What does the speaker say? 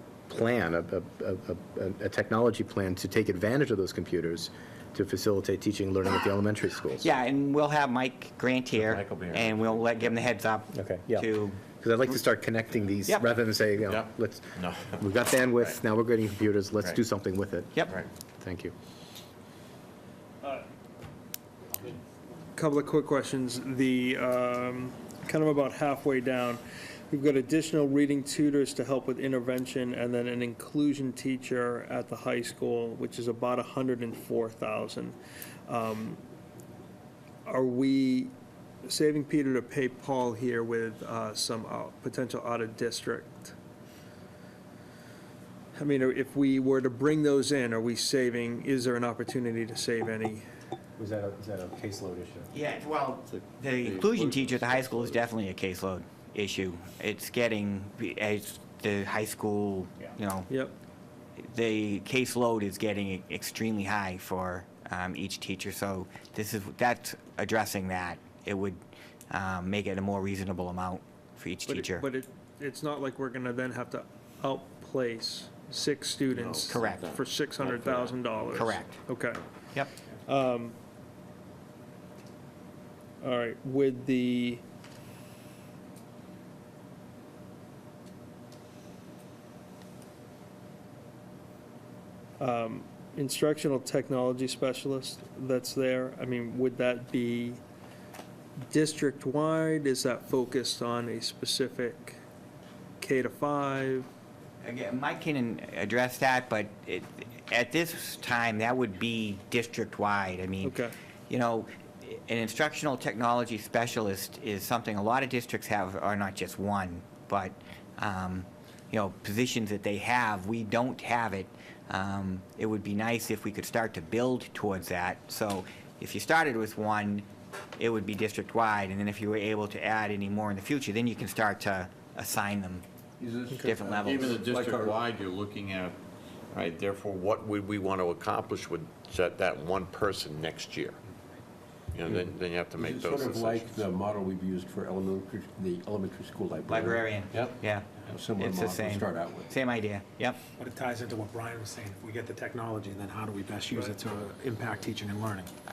plan, a, a- a, a, a technology plan to take advantage of those computers to facilitate teaching and learning at the elementary schools? Yeah, and we'll have Mike Grant here, Mike will be here. and we'll let, give him the heads up. Okay, yeah. To, Because I'd like to start connecting these, Yep. rather than say, you know, Yeah. let's, we've got bandwidth, now we're getting computers, let's do Right. something with it. yep, Thank you. Couple of quick questions. The, um, kind of about halfway down, we've got additional reading tutors to help with intervention and then an inclusion teacher at the high school, which is about 104,000. Um, Are we saving Peter to pay Paul here with uh, some out- potential out-of-district? I mean, if we were to bring those in, are we saving, is there an opportunity to save any? Was that a, is that a caseload issue? yeah, well, the inclusion teacher at the high school is definitely a caseload issue. It's getting, as the high school, you know, Yep. the caseload is getting e, extremely high for um, each teacher, so this is, that's addressing that. It would um, make it a more reasonable amount for each But it- teacher. But it, it's not like we're gonna then have to outplace six students. Correct. For six hundred thousand dollars. Correct. Okay, Yep, all right, with the. Um, instructional technology specialist that's there, I mean, would that be district-wide? Is that focused on a specific K to five? again, Mike can address that, but it, at this time, that would be district-wide. I mean, Okay. you know, an instructional technology specialist is something a lot of districts have, are not just one, but, um, you know, positions that they have, we don't have it. Um, It would be nice if we could start to build towards that. So if you started with one, it would be district-wide, and then if you were able to add any more in the future, then you can start to assign them Is this- different levels. Even the Like our- district-wide, you're looking at, all right, therefore, what would we want to accomplish with that, that one person next year? You know, then, then you have to make Is it those sort of like decisions. the model we've used for elementary, the elementary school librarian? Librarian. Yep. Yeah. A similar It's the model to same. start out with. Same idea, yep. But it ties into what Brian was saying, if we get the technology, then how do we best use it to impact teaching and learning?